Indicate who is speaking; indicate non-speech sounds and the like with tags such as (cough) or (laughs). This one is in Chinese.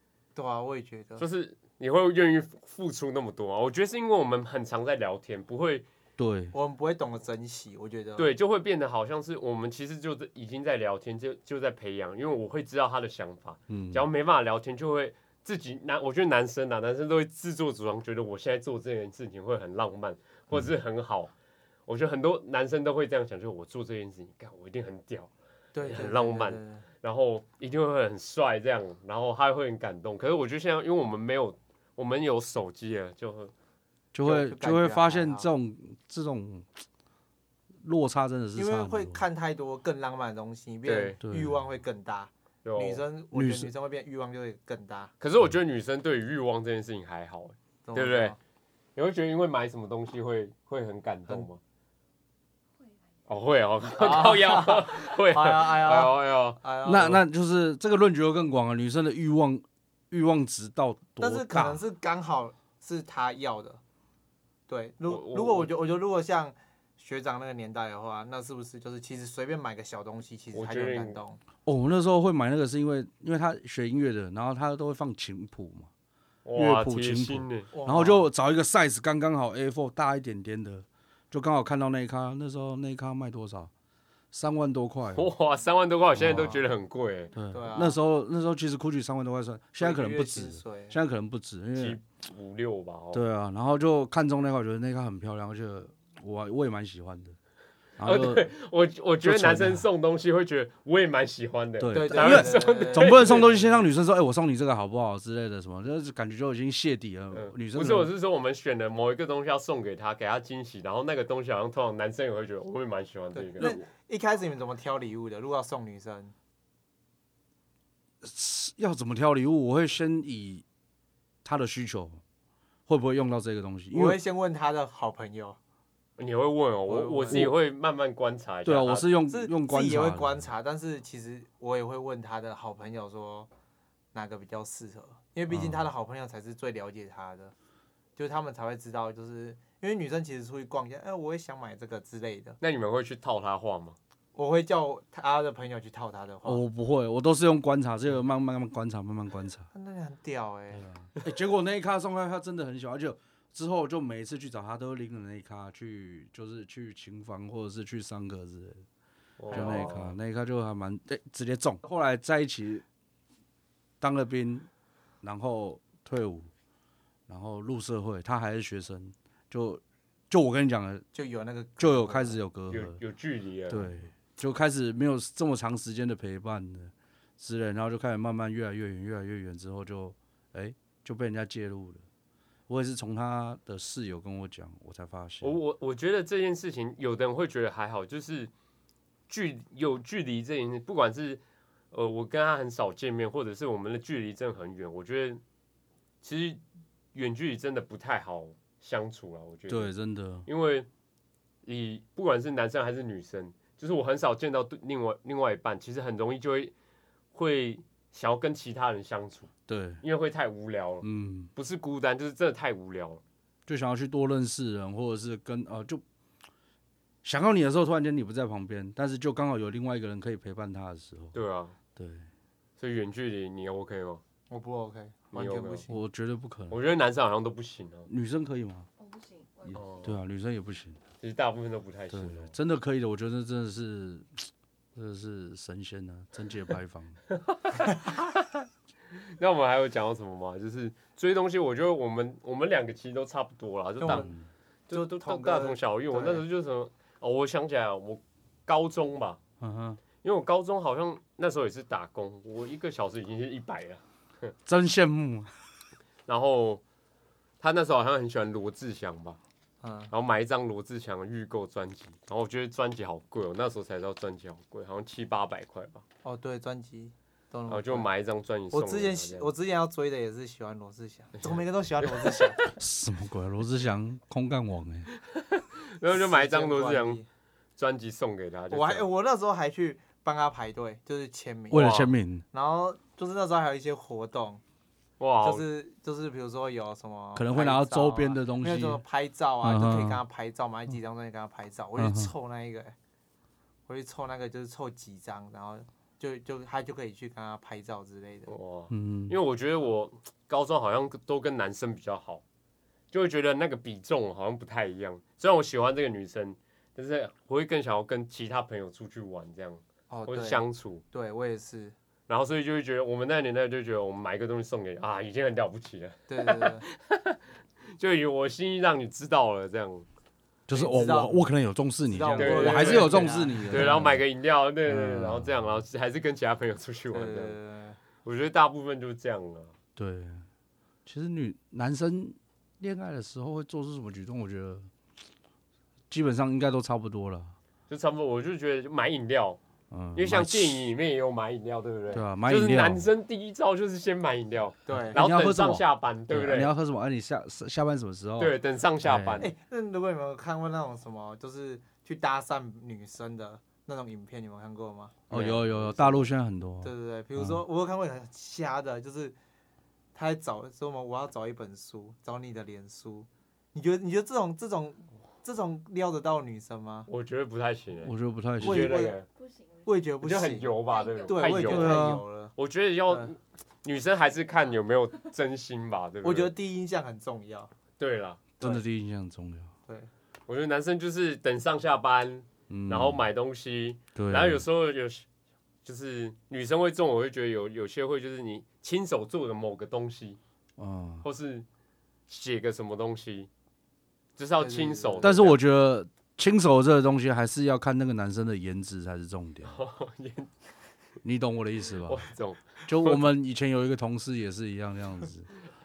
Speaker 1: 对啊，我也觉得
Speaker 2: 就。是你会愿意付出那么多啊。我觉得是因为我们很常在聊天，不会
Speaker 3: 对，
Speaker 1: 我们不会懂得珍惜，我觉得。
Speaker 2: 对，就会变得好像是我们其实就是已经在聊天，就就在培养，因为我会知道他的想法。
Speaker 3: 嗯
Speaker 2: 只，要没办法聊天，就会自己男，我觉得男生啊，男生都会自作主张，觉得我现在做这件事情会很浪漫，或者是很好。我觉得很多男生都会这样想，就是我做这件事情，干我一定很屌，
Speaker 1: 对，对
Speaker 2: 很浪漫。
Speaker 1: 对对对对
Speaker 2: 然后一定会很帅这样，然后他会很感动。可是我觉得现在，因为我们没有，我们有手机了，就会
Speaker 3: 就会
Speaker 1: 就感觉啊
Speaker 3: 就会发现
Speaker 1: 还好
Speaker 3: 这种这种落差真的是
Speaker 1: 因
Speaker 3: 差
Speaker 1: 为
Speaker 3: 很多
Speaker 1: 会看太多更浪漫的东西，变
Speaker 3: 对
Speaker 1: 欲望会更大。
Speaker 2: 有
Speaker 1: 女。生，我觉
Speaker 3: 女
Speaker 1: 得
Speaker 3: 生
Speaker 1: 女生会变欲望就会更大，
Speaker 2: 可是我觉得女生对于欲望这件事情还好，
Speaker 1: 懂
Speaker 2: 对
Speaker 1: 我意
Speaker 2: 不对
Speaker 1: 思吗？
Speaker 2: 你会觉得因为买什么东西会会很感动吗？
Speaker 4: 会
Speaker 2: 哦，会哦， (laughs) 靠腰，会哦，
Speaker 1: (laughs) 哎呀哎
Speaker 2: (laughs) 哎
Speaker 1: 呀
Speaker 2: 呦哎呦，
Speaker 1: 哎呀！
Speaker 3: 那那就是这个论据又更广了，女生的欲望欲望值到多
Speaker 1: 但是可
Speaker 3: 大
Speaker 1: 能？是刚好是他要的。对，如
Speaker 2: 我我
Speaker 1: 如果
Speaker 2: 我
Speaker 1: 我觉得我觉得如果像学长那个年代的话，那是不是就是其实随便买个小东西，其实
Speaker 2: 我
Speaker 1: 他
Speaker 2: 觉
Speaker 1: 就很
Speaker 2: 得
Speaker 1: 感
Speaker 2: 你
Speaker 1: 动。
Speaker 3: 哦，我那时候会买那个是因为因为他学音乐的，然后他都会放琴谱嘛，
Speaker 2: 哇，
Speaker 3: 乐谱
Speaker 2: 贴
Speaker 3: 琴谱
Speaker 2: 心呢，
Speaker 1: 哇
Speaker 3: 然后就找一个 size 刚刚好 A4 大一点点的，就刚好看到那一咖，那时候那一咖卖多少？三万多块。
Speaker 2: 哇，三万多块，我现在都觉得很贵欸，
Speaker 3: 对
Speaker 1: 对啊
Speaker 3: 那时候那时候其实 GUCCI 三万多块算，现在可能不止
Speaker 1: 一个月，薪水
Speaker 3: 现在可能不止，因为
Speaker 2: 七五六吧，哦，
Speaker 3: 对啊，然后就看中那块，我觉得那咖很漂亮，而且我我也蛮喜欢的。然后
Speaker 2: 哦
Speaker 3: 就、
Speaker 2: 我我觉得
Speaker 3: 就存
Speaker 2: 男生
Speaker 3: 了
Speaker 2: 送东西会觉得我也蛮喜欢的，
Speaker 3: 对
Speaker 1: 对对
Speaker 2: 台
Speaker 1: 对
Speaker 2: 湾
Speaker 1: 对对对，
Speaker 3: 总不能送东西先让女生说，哎、我送你这个好不好之类的什么，就是感觉就已经泄底了。
Speaker 2: 嗯
Speaker 3: 女生
Speaker 2: 不
Speaker 3: 可
Speaker 2: 是，
Speaker 3: 能
Speaker 2: 我是说我们选的某一个东西要送给他，给他惊喜，然后那个东西好像通常男生也会觉得我也蛮喜欢这
Speaker 1: 对
Speaker 2: 个，
Speaker 1: 那一开始你们怎么挑礼物的？如果要送女生，
Speaker 3: 要怎么挑礼物，我会先以她的需求会不会用到这个东西，因
Speaker 1: 我会
Speaker 3: 为
Speaker 1: 先问他的好朋友，
Speaker 2: 你会问哦，我
Speaker 1: 我
Speaker 2: 我自己会慢慢观察一下他。
Speaker 3: 对啊，我是用
Speaker 1: 是
Speaker 3: 用
Speaker 1: 自
Speaker 3: 观
Speaker 1: 己
Speaker 3: 察
Speaker 1: 也会
Speaker 3: 的，
Speaker 1: 观察，但是其实我也会问他的好朋友说哪个比较适合，因为毕竟
Speaker 3: 嗯
Speaker 1: 他的好朋友才是最了解他的，就是他们才会知道，就是因为女生其实出去逛街，哎、我也想买这个之类的，
Speaker 2: 那你们会去套他话吗？
Speaker 1: 我会叫他的朋友去套他的话，
Speaker 3: 哦我不会，我都是用观察，这个慢慢慢慢观察，慢慢观察。
Speaker 1: (laughs) 他那个很屌哎、
Speaker 3: 哎、结果那一咖送他，他真的很喜欢，而且之后就每一次去找他，都会拎着那一咖去，就是去琴房或者是去桑格之类的。就那一啊咖，
Speaker 2: 哦
Speaker 3: 那一咖就还蛮对，直接中。后来在一起，当了兵，然后退伍，然后入社会，他还是学生，就就我跟你讲的，
Speaker 1: 就有那个
Speaker 3: 就有开始有隔
Speaker 2: 哦有
Speaker 3: 阂，
Speaker 2: 有距离了，
Speaker 3: 对，就开始没有这么长时间的陪伴的之类，然后就开始慢慢越来越远，越来越远之后就，哎、就被人家介入了，我也是从他的室友跟我讲，我才发现
Speaker 2: 我。我我觉得这件事情，有的人会觉得还好，就是距有距离这件事，不管是呃我跟他很少见面，或者是我们的距离真的很远，我觉得其实远距离真的不太好相处啊。我觉得，
Speaker 3: 对，真的，
Speaker 2: 因为以不管是男生还是女生，就是我很少见到对另外另外一半，其实很容易就会会想要跟其他人相处，
Speaker 3: 对，
Speaker 2: 因为会太无聊了，
Speaker 3: 嗯，
Speaker 2: 不是孤单，就是真的太无聊了。
Speaker 3: 就想要去多认识人，或者是跟呃，就想到你的时候，突然间你不在旁边，但是就刚好有另外一个人可以陪伴他的时候，
Speaker 2: 对啊，
Speaker 3: 对
Speaker 2: 所以远距离你 OK 哦？
Speaker 1: 我不 OK，完
Speaker 2: 有
Speaker 1: 全
Speaker 2: 没有
Speaker 1: 不行。
Speaker 3: 我绝对不可能。
Speaker 2: 我觉得男生好像都不行哦、
Speaker 3: 女生可以吗？
Speaker 4: 我不行，我
Speaker 1: 嗯
Speaker 4: 也不
Speaker 2: 哦，
Speaker 3: 对，啊，女生也不行。
Speaker 2: 其实大部分都不太行
Speaker 3: 对
Speaker 2: 哦、，
Speaker 3: 真的可以的，我觉得真的是，真的是神仙啊，贞洁牌坊。
Speaker 2: 那我们还有讲到什么吗？就是追东西，我觉得我们我们两个其实都差不多啦，就
Speaker 1: 跟我
Speaker 2: 大
Speaker 1: 们
Speaker 3: 嗯
Speaker 2: 就
Speaker 1: 就
Speaker 2: 都都
Speaker 1: 同
Speaker 2: 大
Speaker 1: 个
Speaker 2: 同小异。我那时候就是什么哦，我想起来了，我高中吧，
Speaker 3: 嗯哼，
Speaker 2: 因为我高中好像那时候也是打工，我一个小时已经是一百了。
Speaker 3: 真羡慕。啊
Speaker 2: 然后他那时候好像很喜欢罗志祥吧，
Speaker 1: 嗯，
Speaker 2: 然后买一张罗志祥的预购专辑，然后我觉得专辑好贵哦，那时候才知道专辑好贵，好像七八百块吧，
Speaker 1: 哦对，专辑都那
Speaker 2: 然
Speaker 1: 么
Speaker 2: 后哦就
Speaker 1: 贵。
Speaker 2: 买一张专辑送
Speaker 1: 哦我
Speaker 2: 给他
Speaker 1: 之
Speaker 2: 这
Speaker 1: 前
Speaker 2: 样。
Speaker 1: 喜我之前要追的也是喜欢罗志
Speaker 2: (laughs)
Speaker 1: 祥，我每个都喜欢罗志祥。
Speaker 3: 什么鬼啊？罗志祥空干王哎、
Speaker 2: 然 (laughs) 后就买一张罗志
Speaker 1: 时
Speaker 2: 祥
Speaker 1: 间
Speaker 2: 专辑送给他，
Speaker 1: 管
Speaker 2: 就
Speaker 1: 理，我还
Speaker 2: 这样
Speaker 1: 我那时候还去帮他排队，就是签名。
Speaker 3: 为了签名，
Speaker 1: 然后就是那时候还有一些活动，
Speaker 2: 哇，
Speaker 1: 就是就是比如说有什么
Speaker 3: 哦可能会拿到周边的东
Speaker 1: 拍照啊，没有什。
Speaker 3: 西
Speaker 1: 么拍照啊，就
Speaker 3: 嗯哼
Speaker 1: 可以跟他拍照，买几张专辑跟他拍照。我
Speaker 3: 嗯
Speaker 1: 去
Speaker 3: 哼
Speaker 1: 凑那一个，我去凑那个就是凑几张，然后就就他就可以去跟他拍照之类的。
Speaker 2: 哇，
Speaker 3: 嗯
Speaker 2: 因，为我觉得我高中好像都跟男生比较好，就会觉得那个比重好像不太一样。虽然我喜欢这个女生，但是我会更想要跟其他朋友出去玩这样，
Speaker 1: 哦，
Speaker 2: 或者
Speaker 1: 对，
Speaker 2: 相处。
Speaker 1: 对我也是，
Speaker 2: 然后所以就会觉得我们那个年代就觉得我们买一个东西送给你啊，已经很了不起了，
Speaker 1: 对
Speaker 2: (laughs)
Speaker 1: 对对，
Speaker 2: 就以我心意让你知道了
Speaker 1: (laughs)
Speaker 2: 这样。
Speaker 3: 就是
Speaker 1: 你
Speaker 3: 我
Speaker 1: 知道
Speaker 3: 我我可能有重视你，
Speaker 1: 知
Speaker 3: 这
Speaker 1: 道
Speaker 3: 样
Speaker 2: 我对对
Speaker 3: 我还是有重视你的。
Speaker 2: 对，然后买个饮料，对对对，
Speaker 3: 嗯
Speaker 2: 然后这样，然后还是跟其他朋友出
Speaker 1: 对
Speaker 2: 去玩
Speaker 1: 对对
Speaker 2: 这
Speaker 1: 对
Speaker 2: 样。
Speaker 1: 对
Speaker 2: 我觉得大部分就是这样了。
Speaker 3: 对，其实女男生恋爱的时候会做出什么举动，我觉得基本上应该都差不多了。
Speaker 2: 就差不多，我就觉得就买饮料，
Speaker 3: 嗯，
Speaker 2: 因为像
Speaker 3: 买
Speaker 2: 电影里面也有买饮料，对不对？
Speaker 3: 对啊，买
Speaker 2: 就
Speaker 3: 饮
Speaker 2: 是
Speaker 3: 料，哎
Speaker 2: 男生第一招就是先买饮料，
Speaker 1: 对。
Speaker 2: 然后
Speaker 3: 你要喝
Speaker 2: 等
Speaker 3: 什
Speaker 2: 上
Speaker 3: 么
Speaker 2: 下班，对不
Speaker 3: 啊你
Speaker 2: 对？
Speaker 3: 要喝什么？哎、你下下班什么时候？
Speaker 2: 对，等上下班
Speaker 3: 对。
Speaker 1: 哎，那如果你们有看过那种什么，就是去搭讪女生的那种影片，你们看过吗？
Speaker 3: 哦，有有有，大陆现在很多。
Speaker 1: 对对对，
Speaker 3: 嗯
Speaker 1: 比如说、我有看过很瞎的，就是他在找说嘛，我要找一本书，找你的脸书。你觉得你觉得这种这种这种撩得到女生吗？
Speaker 2: 我觉得不太行，欸
Speaker 3: 我觉得不太
Speaker 2: 你
Speaker 3: 行
Speaker 1: 我。
Speaker 2: 觉
Speaker 1: 也
Speaker 2: 得
Speaker 1: 我也
Speaker 2: 嘞
Speaker 4: 不行，我
Speaker 1: 我也觉得
Speaker 2: 我
Speaker 1: 不
Speaker 2: 觉
Speaker 1: 行
Speaker 2: 得，很油吧，对不
Speaker 1: 对，
Speaker 2: 太
Speaker 1: 我也觉
Speaker 2: 油
Speaker 1: 得
Speaker 3: 了
Speaker 1: 太
Speaker 2: 了。
Speaker 3: 对啊
Speaker 1: 油了。
Speaker 2: 我觉得要
Speaker 1: 嗯
Speaker 2: 女生还是看有没有真心吧，对不对？
Speaker 1: 我觉得第一印象很重要。
Speaker 2: 对啦，
Speaker 3: 真的第一印象重要。
Speaker 1: 对，
Speaker 2: 我觉得男生就是等上下班，
Speaker 3: 嗯，
Speaker 2: 然后买东西，
Speaker 3: 对，啊
Speaker 2: 然后有时候有就是女生会中，我会觉得有有些会就是你亲手做的某个东西，
Speaker 3: 嗯，
Speaker 2: 或是写个什么东西，就是要
Speaker 1: 对对
Speaker 2: 亲手的
Speaker 1: 对
Speaker 2: 这样。
Speaker 3: 但是我觉得亲手这个东西还是要看那个男生的颜值才是
Speaker 2: (laughs)
Speaker 3: 重点。你懂我的意思吧
Speaker 2: 我？懂，
Speaker 3: 就我们以前有一个同事也是一样这样子，